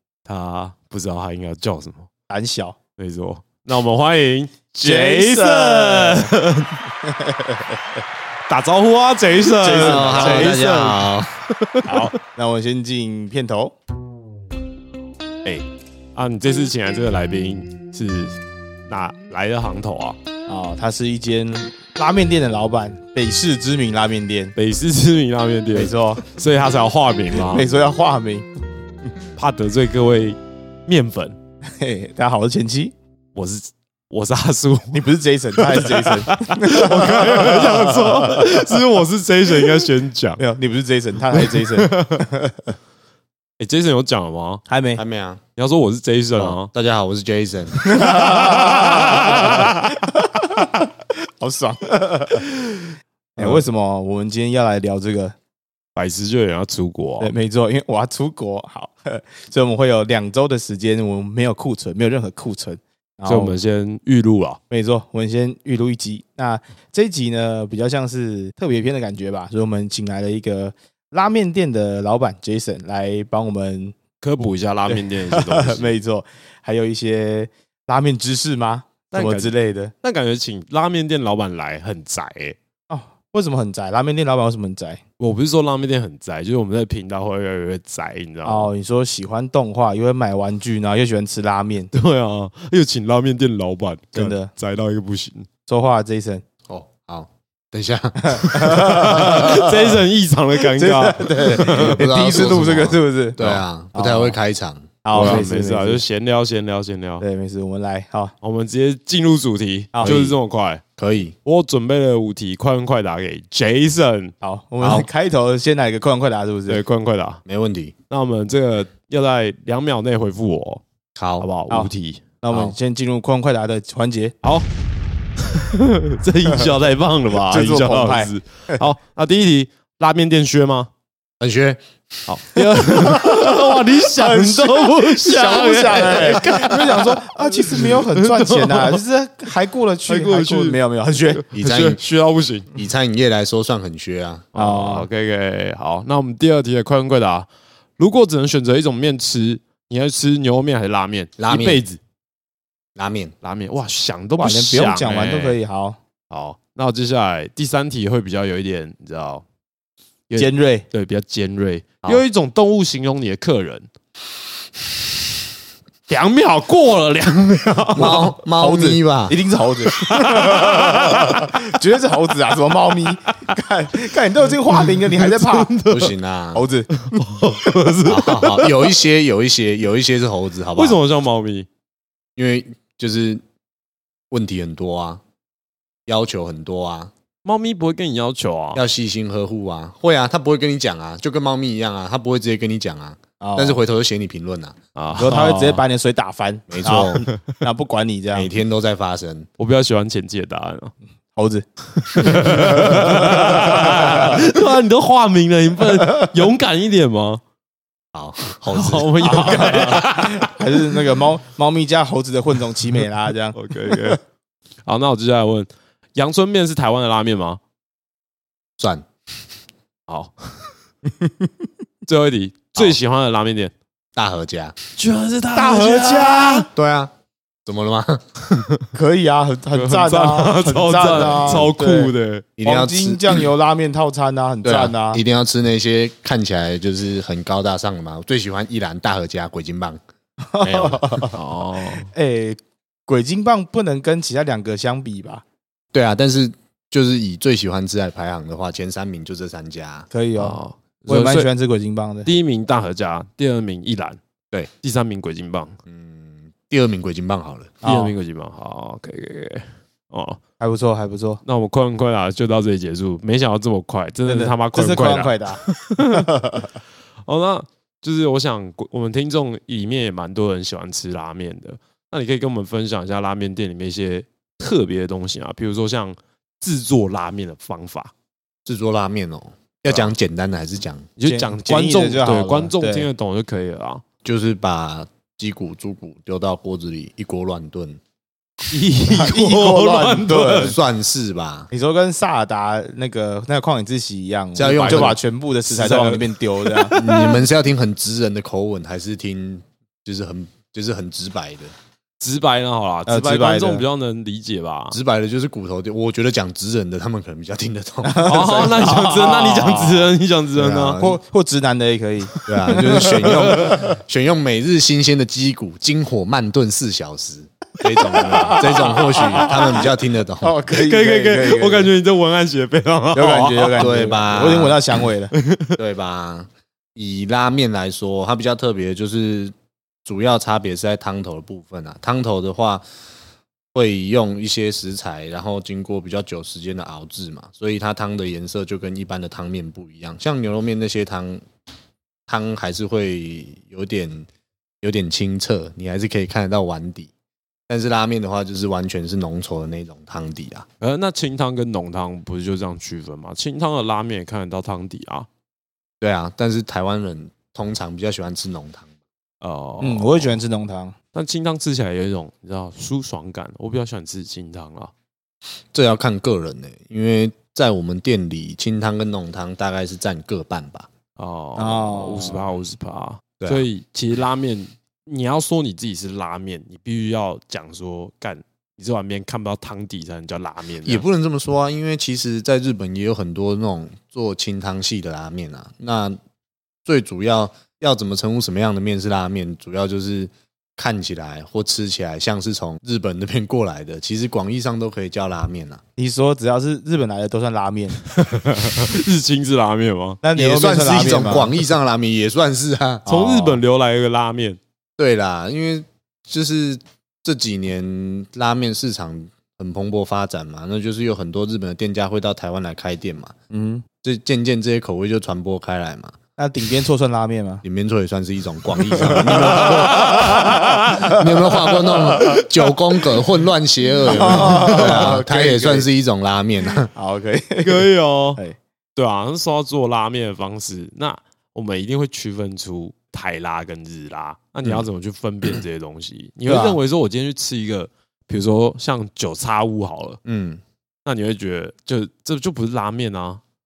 他不知道他应该叫什么。胆小没错，那我们欢迎 Jason Jason，打招呼啊 Jason， ，Jason，Jason， Hello，呃大家好。好，那我先进片头。啊，你这次请来这个来宾是哪来的行头啊？啊、它是一间拉面店的老板，北市知名拉面店。北市知名拉面没店，错，所以他才要化名嘛，没错，要化名。怕得罪各位面粉。嘿，大家好，我是前妻，我是我是阿叔，你不是 Jason，他是 Jason，我刚刚有想说，其实我 是 Jason 应该先讲。没有，你不是 Jason，他才是 Jason，哎、j a s o n 有讲了吗？还没还。没啊？你要说我是 Jason 啊哦，大家好，我是 Jason。 好爽！哎、为什么我们今天要来聊这个？百思就有人要出国、啊对，，没错，因为我要出国，好， 所以我们会有两周的时间，我们没有库存，没有任何库存。然所以后我们先预录啊了。没错，我们先预录一集。那这一集呢，比较像是特别篇的感觉吧，所以我们请来了一个拉面店的老板 Jason 来帮我们。科普一下拉面店的一些 东西，没错，还有一些拉面知识吗？但什么感之类的但感觉请拉面店老板来很宅、欸。哦？为什么很宅？拉面店老板为什么很宅？我不是说拉面店很宅，就是我们在频道会越来越宅，你知道吗？哦，你说喜欢动画，又会买玩具，然后又喜欢吃拉面，对啊，又请拉面店老板，真的干宅到一个不 行。说话 Jason，哦，好，等一 下， Jason 异常的尴尬， 不知道第一次录这个说什是哦么不是？对啊，不太会开场。好，对啊没没事事啊，就闲聊闲聊闲聊。哦对，没事，我们来好，我们直接进入主题好，就是这么快。可以，我准备了五题，快问快答给 Jason。好，我们好开头先来个快问快答，是不是？对，快问快答。没问题。那我们这个要在两秒内回复我，好，好不好？好五题。 那我们好先进入快问快答的环节。好，这音效太棒了 吧！制音作效澎老湃师。好，那第一题，拉面店缺吗？很学，好，第二， 哇，你想都不想，欸想不 想哎、就想说啊，其实没有很赚钱 呐、就是还过得去，还过得去还没有没有，很绝。以餐缺饮缺到不行。以餐饮业来说算很学啊。哦，OK，OK，好，那我们第二题的快问快答，如果只能选择一种面吃，你要吃牛肉面还是拉面？拉面一辈子拉 面，拉面，哇，想都哇，不连想，欸不用欸讲完都可以。以。好，好，那我接下来第三题会比较有一点，你知道，对尖锐，对，比较尖锐。好用一种动物形容你的客人， 两秒过了，两猫猫哦猴子咪吧 一，定是猴子，啊绝对是猴子啊！什么猫咪？看，看你都有这个化名了，你还在怕不行啊。猴子？好好好，有一些，有一些，有一些是猴子，好不好？为什？么像猫咪？因为就是问题很多啊，要求很多啊。猫咪不会跟你要求 啊，哦要细心呵护啊，会啊，他不会跟你讲啊，就跟猫咪一样啊，他不会直接跟你讲啊，哦但是回头就写你评论啊，啊然，后他会直接把你的水打翻，没错，那不管你这样每。天都在发生。我比较喜欢前期的答案 啊。猴 子，对啊，你都化名了，你不 能勇敢一点吗？好，猴好，子，我们 勇敢。还是那个猫猫咪加猴子的混种奇美拉这样？ OK OK。好，那我接下来问，阳春面是台湾的拉面吗？算 好，最后一题，最喜欢的拉面店大和家，居然是 大大和家对啊，怎么了 吗？可以啊，很很赞啊，啊，很超赞赞啊，超酷对的。一定要黄吃金，酱油拉面套餐啊，很对赞啊一！定要吃那些看起来就是很高大上的嘛。我最喜欢一兰大和家鬼金棒，没有了，哦，哎，鬼金棒不能跟其他两个相比吧？对啊，但是就是以最喜欢吃来排行的话，前三名就这三家啊，可以哦，哦，我也蛮所以喜欢吃鬼金棒的。第一名大和家，第二名一兰，对，第三名鬼金棒，嗯，第二名鬼金棒好了，第二名鬼金棒，好，可以可以可以。哦，哦还不错，还不错，那我们快问快答就到这里结束，没想到这么快，真的是他妈快这是问快快问答。快答，哦，那就是我想我们听众里面也蛮多人喜欢吃拉面的，那你可以跟我们分享一下拉面店里面一些特别的东西啊，比如说像制作拉面的方法，制作拉面哦，要讲简单的还是讲？你就简讲简观易的众就好对了观众对听得懂就可以了啊。 就是把鸡骨、猪骨丢到锅子里一锅乱炖， 一国国啊乱乱炖炖，算是 吧。你说跟萨尔达那个那个旷野之息一样，这样用就把全部的食材都往里面丢， 这啊样嗯你们是要听很直人的口吻，还是听就是很就是很直白的？直白呢好啦，呃直白直白观的众比较能理解吧。直白的就是骨头的，我觉得讲直人的他们可能比较听得懂。 哦，那你讲直，那你哦讲直人，你讲直人呢？啊或或直男的也可以。对啊，就是选用选用每日新鲜的鸡骨，经火慢炖四小时这种的，这种或许他们比较听得懂。哦，可以可以可以可以，我感觉你这文案写得非常好，有感觉有感觉，对吧我已经闻到香味 了。对吧？以拉面来说，它比较特别，就是主要差别是在汤头的部分啊。汤头的话，会用一些食材，然后经过比较久时间的熬制嘛，所以它汤的颜色就跟一般的汤面不一样。像牛肉面那些汤，汤还是会有点有点清澈，你还是可以看得到碗底。但是拉面的话，就是完全是浓稠的那种汤底啊。呃，那清汤跟浓汤不是就这样区分吗？清汤的拉面也看得到汤底啊。对啊，但是台湾人通常比较喜欢吃浓汤。哦，嗯，我也喜欢吃浓汤，但清汤吃起来有一种你知道舒爽感，我比较喜欢吃清汤啊。这要看个人呢、因为在我们店里，清汤跟浓汤大概是占各半吧。哦哦，五十趴五十趴，对啊所以其实拉面，你要说你自己是拉面，你必须要讲说干，你这碗面看不到汤底才能叫拉面，也不能这么说啊，因为其实在日本也有很多那种做清汤系的拉面啊。那最主要要怎么称呼什么样的面是拉面，主要就是看起来或吃起来像是从日本那边过来的，其实广义上都可以叫拉面啊，你说只要是日本来的都算拉 面，日清是拉面吗？那牛也肉面算拉是一面种吗？广义上的拉面，也算是啊。从日本流来一个拉 面，对啦，因为就是这几年拉面市场很蓬勃发展嘛，那就是有很多日本的店家会到台湾来开店嘛，嗯，这渐渐这些口味就传播开来嘛。那顶边错算拉面吗？里面做也算是一种广义上的，你有没有画过？你有没有画过那 种九宫格混乱邪恶？有没哦有对啊，它也算是一种拉面啊。好，可以。可以哦哎。对啊，那说到做拉面的方式，那我们一定会区分出台拉跟日拉。那你要怎么去分辨这些东嗯西？你会对啊认为说，我今天去吃一个，比如说像九叉屋好了，嗯，那你会觉得就这就不是拉面啊。